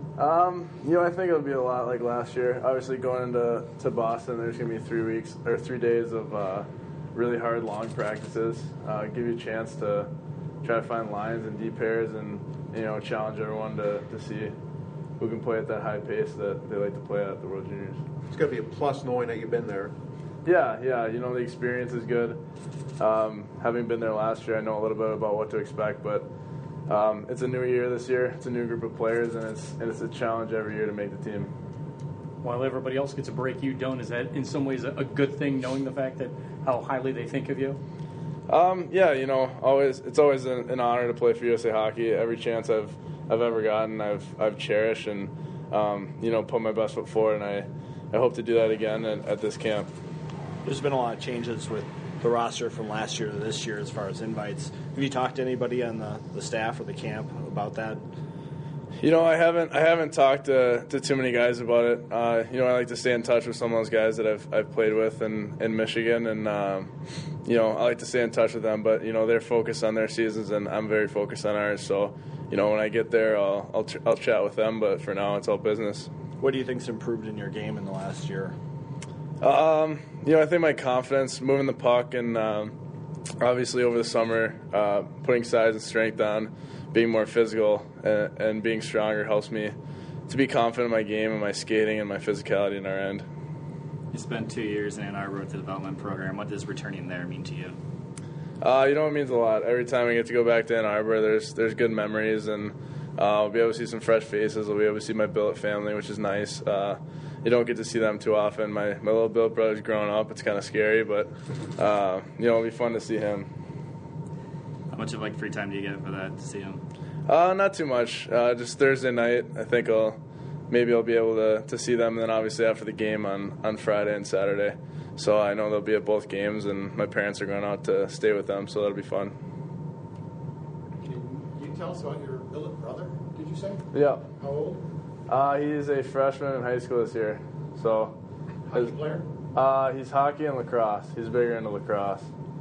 Um, you know, I think it'll be a lot like last year. Obviously, going into to Boston, there's going to be three weeks or three days of uh, really hard, long practices. Uh, give you a chance to try to find lines and deep pairs, and you know, challenge everyone to, to see who can play at that high pace that they like to play at the World Juniors. It's going to be a plus knowing that you've been there. Yeah, yeah. You know, the experience is good. Um, having been there last year, I know a little bit about what to expect, but um, it's a new year this year. It's a new group of players, and it's and it's a challenge every year to make the team. While everybody else gets a break, you don't. Is that in some ways a, a good thing, knowing the fact that how highly they think of you? Um, yeah, you know, always it's always an, an, honor to play for USA Hockey. Every chance I've I've ever gotten, I've I've cherished and um, you know put my best foot forward, and I I hope to do that again at, at this camp. There's been a lot of changes with the roster from last year to this year as far as invites. Have you talked to anybody on the, the staff or the camp about that? You know, I haven't I haven't talked to, to too many guys about it. Uh, you know, I like to stay in touch with some of those guys that I've, I've played with in, in Michigan, and um, you know, I like to stay in touch with them. But you know, they're focused on their seasons, and I'm very focused on ours. So, you know, when I get there, I'll I'll, ch- I'll chat with them. But for now, it's all business. What do you think's improved in your game in the last year? Um, you know, I think my confidence, moving the puck, and um, obviously over the summer, uh, putting size and strength on, being more physical, and, and, being stronger helps me to be confident in my game and my skating and my physicality in our end. You spent two years in Ann Arbor with the development program. What does returning there mean to you? Uh, you know, it means a lot. Every time I get to go back to Ann Arbor, there's there's good memories, and uh, I'll be able to see some fresh faces. I'll be able to see my billet family, which is nice. Uh, you don't get to see them too often. My my little billet brother's growing up. It's kind of scary, but uh, you know it'll be fun to see him. How much of like free time do you get for that to see him? Uh, not too much. Uh, just Thursday night. I think I'll maybe I'll be able to, to see them. And then obviously after the game on, on Friday and Saturday. So I know they'll be at both games, and my parents are going out to stay with them. So that'll be fun. Can you tell us about your billet brother? Did you say? Yeah. How old? Uh, he's a freshman in high school this year. So, hockey player? Uh, he's hockey and lacrosse. He's bigger into lacrosse.